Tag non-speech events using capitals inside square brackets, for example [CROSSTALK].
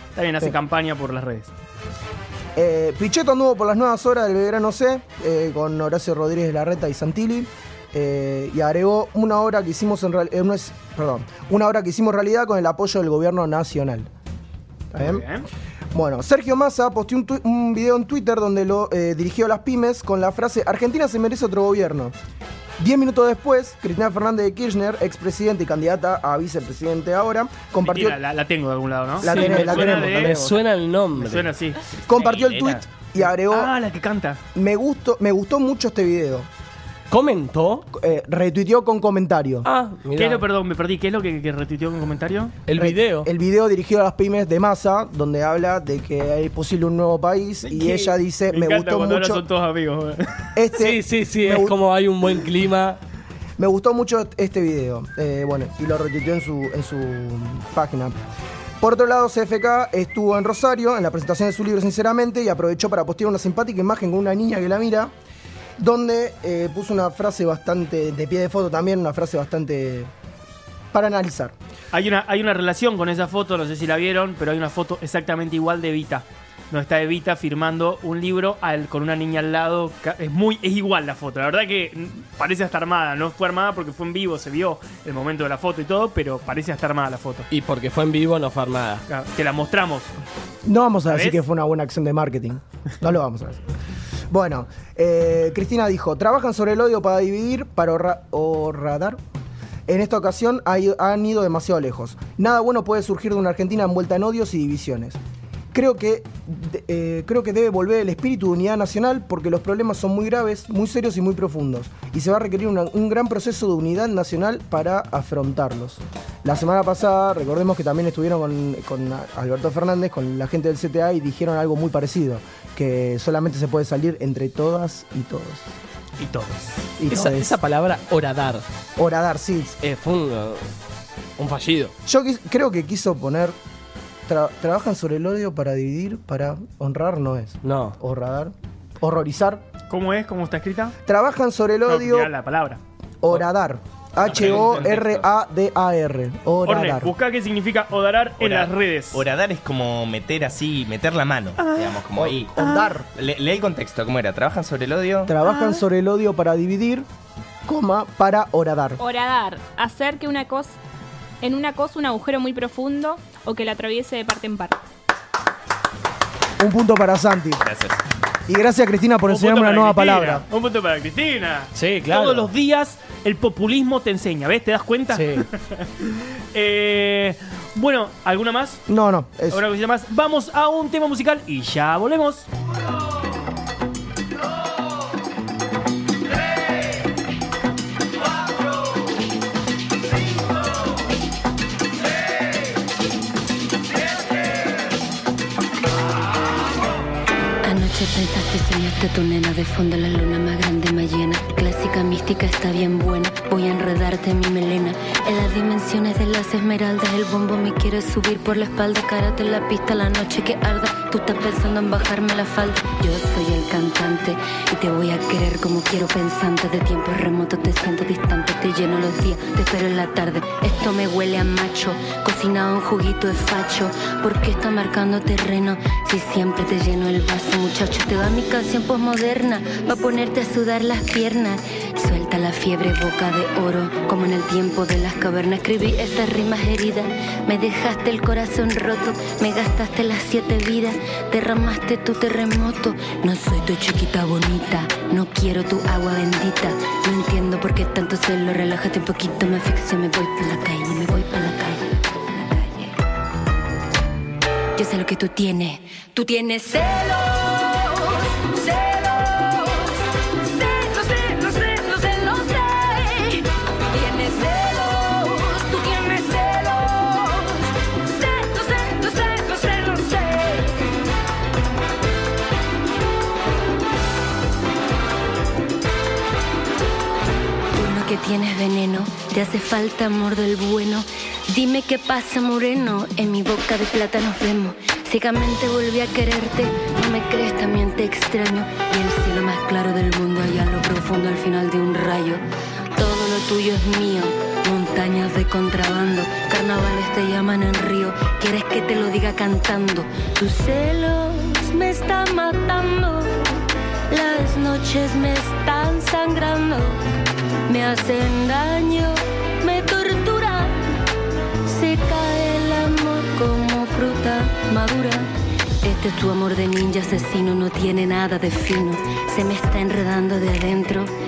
También hace Sí. campaña por las redes. Eh, Pichetto anduvo por las nuevas horas del Belgrano C eh, con Horacio Rodríguez de la Reta y Santilli eh, y agregó una obra que hicimos en real- eh, no es- perdón, una obra que hicimos realidad con el apoyo del gobierno nacional. ¿Está bien? Bueno, Sergio Massa posteó un, tu- un video en Twitter donde lo eh, dirigió a las pymes con la frase Argentina se merece otro gobierno. Diez minutos después, Cristina Fernández de Kirchner, expresidente y candidata a vicepresidente ahora, compartió... Mentira, la, la tengo de algún lado, ¿no? La tenés, me la suena tenemos, de- la tenemos. Me suena el nombre. Me suena así. Compartió el tweet y agregó. Ah, la que canta. Me gustó, me gustó mucho este video. eh, ¿Comentó? retuiteó con comentario. Ah, ¿Qué es lo, perdón, me perdí. ¿Qué es lo que, que retuiteó con comentario? El video. El video dirigido a las pymes de masa, donde habla de que es posible un nuevo país. Y ¿Qué? ella dice, me, encanta gustó cuando ahora mucho. son todos amigos. [LAUGHS] Este, Sí, sí, sí, es como hay un buen clima. me gustó mucho este video. Eh, bueno, y lo retuiteó en su, en su página. Por otro lado, CFK estuvo en Rosario en la presentación de su libro Sinceramente y aprovechó para postear una simpática imagen con una niña que la mira, donde eh, puso una frase bastante, de pie de foto también, una frase bastante para analizar. Hay una, hay una relación con esa foto, no sé si la vieron, pero hay una foto exactamente igual de Evita. No está Evita firmando un libro al- con una niña al lado. ca- Es muy es igual la foto. La verdad que mm, parece hasta armada. No fue armada porque fue en vivo, se vio el momento de la foto y todo, pero parece hasta armada la foto. Y porque fue en vivo, no fue armada. Ah, Te la mostramos. No vamos a ¿La decir ves? que fue una buena acción de marketing. No lo vamos a decir. Bueno, eh, Cristina dijo, trabajan sobre el odio para dividir, para horra- horradar. En esta ocasión ha ido- han ido demasiado lejos. Nada bueno puede surgir de una Argentina envuelta en odios y divisiones. Creo que, de- eh, creo que debe volver el espíritu de unidad nacional porque los problemas son muy graves, muy serios y muy profundos. Y se va a requerir una- un gran proceso de unidad nacional para afrontarlos. La semana pasada, recordemos que también estuvieron con, con Alberto Fernández, con la gente del CTA y dijeron algo muy parecido, que solamente se puede salir entre todas y todos. Y todos. Y esa, todes. esa palabra horadar Horadar, sí. eh, fue un, un fallido. Yo quis- creo que quiso poner. tra- trabajan sobre el odio para dividir, para honrar, no es. No. Horradar. Horrorizar. ¿Cómo es? ¿Cómo está escrita? Trabajan sobre el No, odio. mirá la palabra. Horadar. H-O-R-A-D-A-R. Orne, Horadar. busca qué significa odarar en Ora- las redes. Horadar es como meter así, meter la mano, Ah. digamos, como ahí. Hondar. Le- lee el contexto, ¿cómo era? ¿Trabajan sobre el odio? Ah. Trabajan sobre el odio para dividir, coma, para horadar. Horadar. Hacer que una cosa. En una cosa un agujero muy profundo o que la atraviese de parte en parte. Un punto para Santi. Gracias. Y gracias, Cristina, por Oh. Un enseñarme una punto nueva para Cristina, palabra. Un punto para Cristina. Sí, claro. Todos los días el populismo te enseña, ¿ves? ¿Te das cuenta? Sí. [LAUGHS] Eh, bueno, ¿alguna más? No, no. es- ¿Alguna cosita más? Vamos a un tema musical y ya volvemos. Anoche noche pensaste y soñaste a tu nena De fondo la luna más grande más llena Clásica mística está bien buena Voy a enredarte en mi melena En las dimensiones de las esmeraldas El bombo me quiere subir por la espalda Cárate en la pista la noche que arda Tú estás pensando en bajarme la falda Yo soy el cantante Y te voy a querer como quiero pensante De tiempo remoto te siento distante Te lleno los días, te espero en la tarde Esto me huele a macho Cocinado en juguito de facho Porque está marcando terreno Si siempre te lleno el vaso Muchacho, te va mi canción posmoderna Va a ponerte a sudar las piernas Suelta la fiebre, boca de oro Como en el tiempo de las cavernas Escribí estas rimas heridas Me dejaste el corazón roto Me gastaste las siete vidas Derramaste tu terremoto No soy tu chiquita bonita No quiero tu agua bendita No entiendo por qué tanto celo Relájate un poquito, me asfixio Me voy pa' la calle, me voy pa' la calle yo sé lo que tú tienes. Tú tienes celos, celos, celos, celos, celos, celos, celos. Tienes celos, tú tienes celos, celos, celos, celos, celos, celos. Uno que tienes veneno, te hace falta amor del bueno. Dime qué pasa, moreno, en mi boca de plata nos vemos. Ciegamente volví a quererte, no me crees, también te extraño. Y el cielo más claro del mundo, allá en lo profundo, al final de un rayo. Todo lo tuyo es mío, montañas de contrabando, carnavales te llaman en río. Quieres que te lo diga cantando. Tus celos me están matando, las noches me están sangrando, me hacen daño, me torturan. Se cae el amor como fruta madura. Este es tu amor de ninja asesino, no tiene nada de fino. Se me está enredando de adentro